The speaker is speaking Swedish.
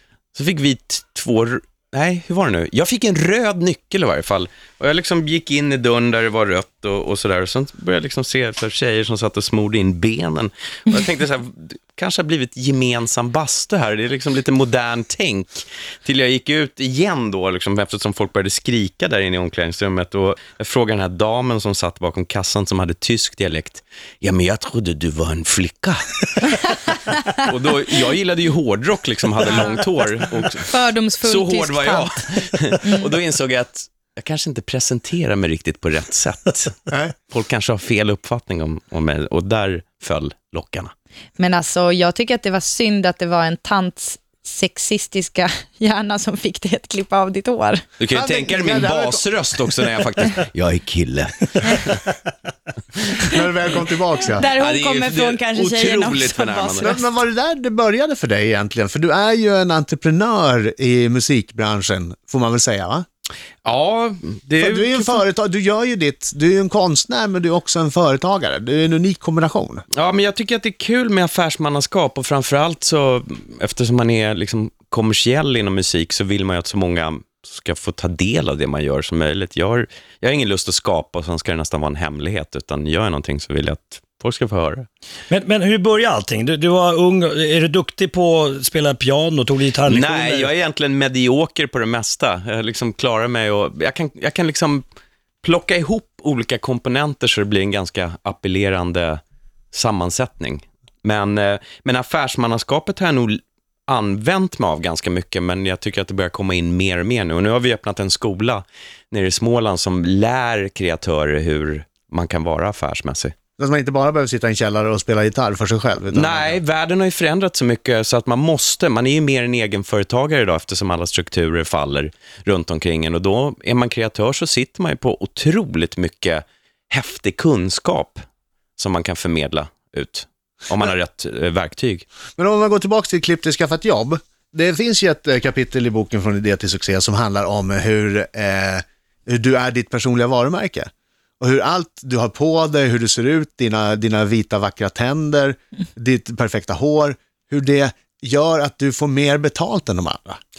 Så fick vi t- två, r- nej hur var det nu? Jag fick en röd nyckel i varje fall. Och jag liksom gick in i dörren där det var rött och, och sådär. Och sen började jag liksom se så här, tjejer som satt och smorde in benen. Och jag tänkte så här, det kanske har blivit gemensam bastu här. Det är liksom lite modern tänk. Till jag gick ut igen då, liksom, eftersom folk började skrika där inne i omklädningsrummet. Och jag frågade den här damen som satt bakom kassan som hade tysk dialekt. Ja, men jag trodde du var en flicka. och då, jag gillade ju hårdrock, liksom, hade långt hår. Och Fördomsfull så hård tysk var jag. tant. och då insåg jag att jag kanske inte presenterar mig riktigt på rätt sätt. Folk kanske har fel uppfattning om, om mig och där föll lockarna. Men alltså, jag tycker att det var synd att det var en tants sexistiska hjärna som fick dig att klippa av ditt hår. Du kan ju Ja, men- tänka dig men min det här var- basröst också när jag faktiskt, jag är kille. När du väl kom tillbaka ja. Där Ja, hon det är kommer ju från kanske tjejerna otroligt också. förnärmande. Bas- Men, men var det där det började för dig egentligen? För du är ju en entreprenör i musikbranschen, får man väl säga va? Ja, det För du är ju en företag, du gör ju ditt, du är ju en konstnär men du är också en företagare. Du är en unik kombination. Ja, men jag tycker att det är kul med affärsmannaskap och framförallt så, eftersom man är liksom kommersiell inom musik, så vill man ju att så många ska få ta del av det man gör som möjligt. Jag har, jag har ingen lust att skapa och sen ska det nästan vara en hemlighet, utan gör jag någonting så vill jag att Folk ska få höra det. Men, men hur började allting? Du, du var ung, är du duktig på att spela piano? Tog du gitarrlektioner? Nej, jag är egentligen medioker på det mesta. Jag liksom klarar mig och jag kan, jag kan liksom plocka ihop olika komponenter så det blir en ganska appellerande sammansättning. Men, eh, men affärsmannaskapet har jag nog använt mig av ganska mycket, men jag tycker att det börjar komma in mer och mer nu. Och nu har vi öppnat en skola nere i Småland som lär kreatörer hur man kan vara affärsmässig. Så att man inte bara behöver sitta i en källare och spela gitarr för sig själv. utan- Nej, världen har ju förändrats så mycket så att man måste, man är ju mer en egenföretagare idag eftersom alla strukturer faller runt omkring en och då är man kreatör så sitter man ju på otroligt mycket häftig kunskap som man kan förmedla ut, om man har rätt eh, verktyg. Men om man går tillbaka till klipp till skaffat jobb. Det finns ju ett eh, kapitel i boken Från idé till succé som handlar om hur, eh, hur du är ditt personliga varumärke. Och hur allt du har på dig, hur du ser ut, dina, dina vita vackra tänder, ditt perfekta hår, hur det gör att du får mer betalt än de andra.